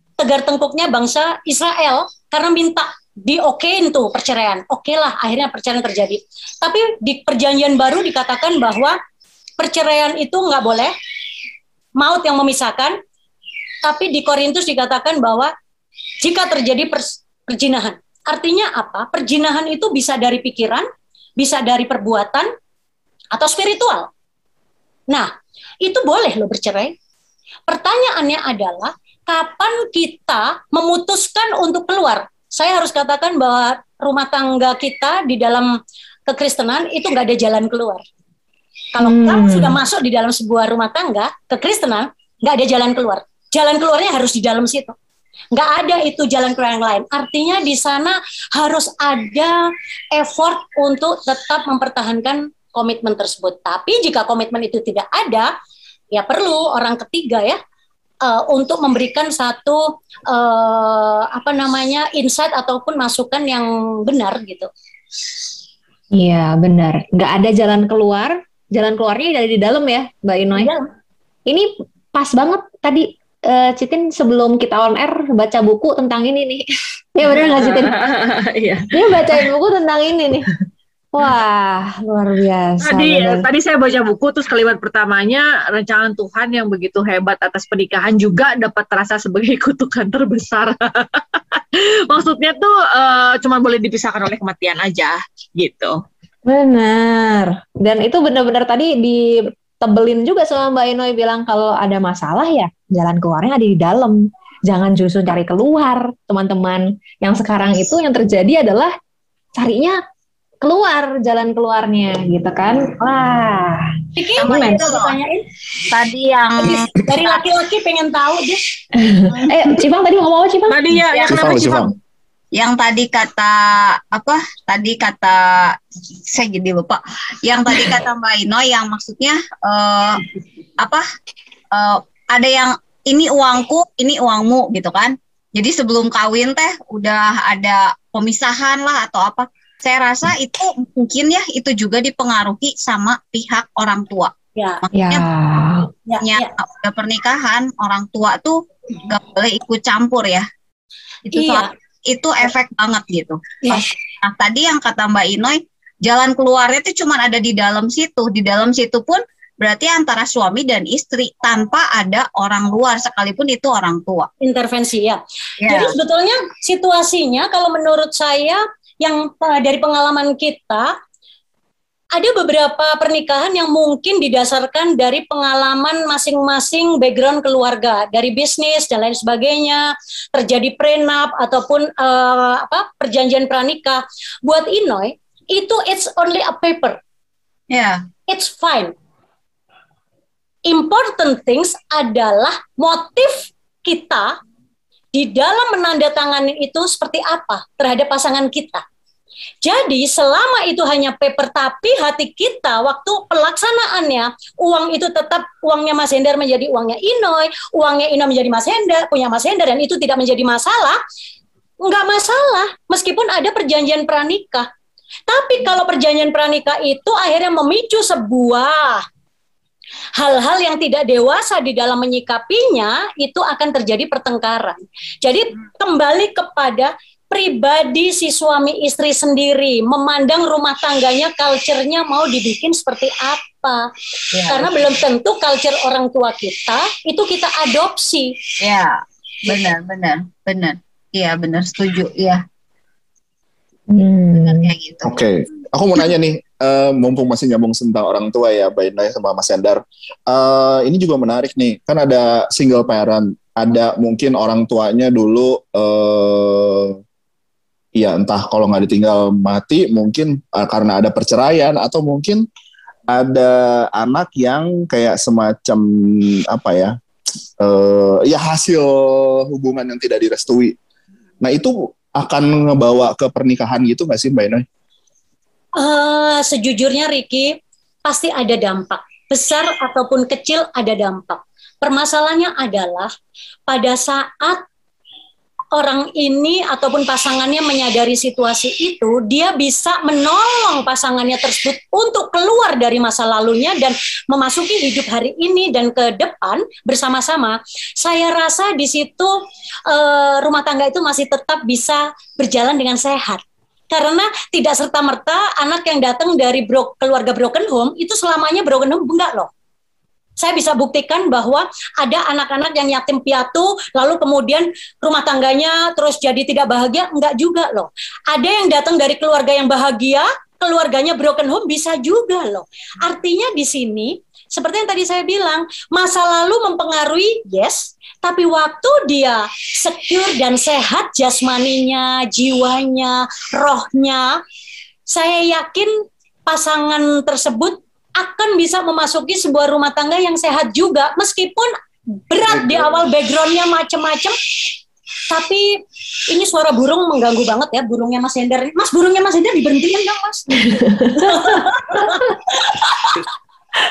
tegar tengkuknya bangsa Israel karena minta diokein tuh perceraian. Oke lah, akhirnya perceraian terjadi. Tapi di perjanjian baru dikatakan bahwa perceraian itu nggak boleh, maut yang memisahkan. Tapi di Korintus dikatakan bahwa jika terjadi perjinahan, artinya apa? Perjinahan itu bisa dari pikiran, bisa dari perbuatan, atau spiritual. Nah, itu boleh lo bercerai. Pertanyaannya adalah kapan kita memutuskan untuk keluar? Saya harus katakan bahwa rumah tangga kita di dalam kekristenan itu nggak ada jalan keluar. Kalau Hmm. kamu sudah masuk di dalam sebuah rumah tangga kekristenan, nggak ada jalan keluar. Jalan keluarnya harus di dalam situ. Nggak ada itu jalan keluar yang lain. Artinya di sana harus ada effort untuk tetap mempertahankan komitmen tersebut. Tapi jika komitmen itu tidak ada, ya perlu orang ketiga ya eh, untuk memberikan satu eh, apa namanya insight ataupun masukan yang benar gitu. Iya benar, nggak ada jalan keluar. Jalan keluarnya dari di dalam ya, Mbak Inoy. Iya. Ini pas banget tadi eh, Citin sebelum kita on air baca buku tentang ini nih. ya benar nggak Citin? Iya. Dia bacain buku tentang ini nih. Wah luar biasa. Tadi benar. tadi saya baca buku terus kalimat pertamanya rancangan Tuhan yang begitu hebat atas pernikahan juga dapat terasa sebagai kutukan terbesar. Maksudnya tuh eh, cuma boleh dipisahkan oleh kematian aja gitu. Benar. Dan itu benar-benar tadi ditebelin juga sama Mbak Inoy bilang kalau ada masalah ya jalan keluarnya ada di dalam. Jangan justru cari keluar, teman-teman. Yang sekarang itu yang terjadi adalah carinya keluar jalan keluarnya gitu kan. Wah. Vicky, Sama loh. ditanyain? Tadi yang Dari laki-laki pengen tahu dia. Eh, Cipang tadi ngomong apa Cipang? Tadi ya, ya Cifang, kenapa Cifang. Bang? Yang tadi kata apa? Tadi kata saya jadi lupa. Yang tadi kata Mbak Ino yang maksudnya eh, apa? eh, ada yang ini uangku, ini uangmu gitu kan. Jadi sebelum kawin teh udah ada pemisahan lah atau apa. saya rasa itu mungkin ya itu juga dipengaruhi sama pihak orang tua. Ya, Ya. ya, Ya, ya. udah pernikahan orang tua tuh nggak boleh ikut campur ya. Itu Iya. soal- itu efek banget gitu. Iya. Nah, tadi yang kata Mbak Inoy, jalan keluarnya itu cuma ada di dalam situ. Di dalam situ pun berarti antara suami dan istri tanpa ada orang luar sekalipun itu orang tua. intervensi ya. Ya. Jadi sebetulnya situasinya kalau menurut saya yang eh, dari pengalaman kita ada beberapa pernikahan yang mungkin didasarkan dari pengalaman masing-masing background keluarga, dari bisnis dan lain sebagainya, terjadi prenup ataupun eh, apa perjanjian pranikah. Buat Inoy itu it's only a paper. Ya, It's fine. Important things adalah motif kita di dalam menandatangani itu seperti apa terhadap pasangan kita. Jadi selama itu hanya paper tapi hati kita waktu pelaksanaannya uang itu tetap uangnya Mas Hendar menjadi uangnya Inoy, uangnya Inoy menjadi Mas Hendar, punya Mas Hendar dan itu tidak menjadi masalah, nggak masalah meskipun ada perjanjian pranikah. Tapi kalau perjanjian pranikah itu akhirnya memicu sebuah hal-hal yang tidak dewasa di dalam menyikapinya, itu akan terjadi pertengkaran. Jadi kembali kepada pribadi si suami istri sendiri, memandang rumah tangganya, culture-nya mau dibikin seperti apa. ya, Karena belum tentu culture orang tua kita itu kita adopsi. ya, benar, benar, benar. Iya, benar, setuju. Iya, Hmm. kayak gitu. Oke, aku mau nanya nih, eh, mumpung masih nyambung tentang orang tua ya, Mbak Indah sama Mas Hendar. Eh, ini juga menarik nih, kan ada single parent, ada mungkin orang tuanya dulu, eh, ya entah kalau nggak ditinggal mati, mungkin eh, karena ada perceraian atau mungkin ada anak yang kayak semacam apa ya, eh, ya hasil hubungan yang tidak direstui. Nah itu akan ngebawa ke pernikahan gitu nggak sih Mbak Inoy? Eh, sejujurnya Ricky pasti ada dampak besar ataupun kecil ada dampak. Permasalahannya adalah pada saat orang ini ataupun pasangannya menyadari situasi itu, dia bisa menolong pasangannya tersebut untuk keluar dari masa lalunya dan memasuki hidup hari ini dan ke depan bersama-sama. Saya rasa di situ eh, rumah tangga itu masih tetap bisa berjalan dengan sehat karena tidak serta merta anak yang datang dari bro- keluarga broken home itu selamanya broken home enggak loh. Saya bisa buktikan bahwa ada anak-anak yang yatim piatu lalu kemudian rumah tangganya terus jadi tidak bahagia enggak juga loh. Ada yang datang dari keluarga yang bahagia, keluarganya broken home bisa juga loh. Artinya di sini seperti yang tadi saya bilang, masa lalu mempengaruhi yes, tapi waktu dia secure dan sehat jasmaninya, jiwanya, rohnya, saya yakin pasangan tersebut akan bisa memasuki sebuah rumah tangga yang sehat juga, meskipun berat di awal backgroundnya macam-macam. Tapi ini suara burung mengganggu banget ya, burungnya Mas Hendar. Mas, burungnya Mas Hendar diberhentiin dong, Mas.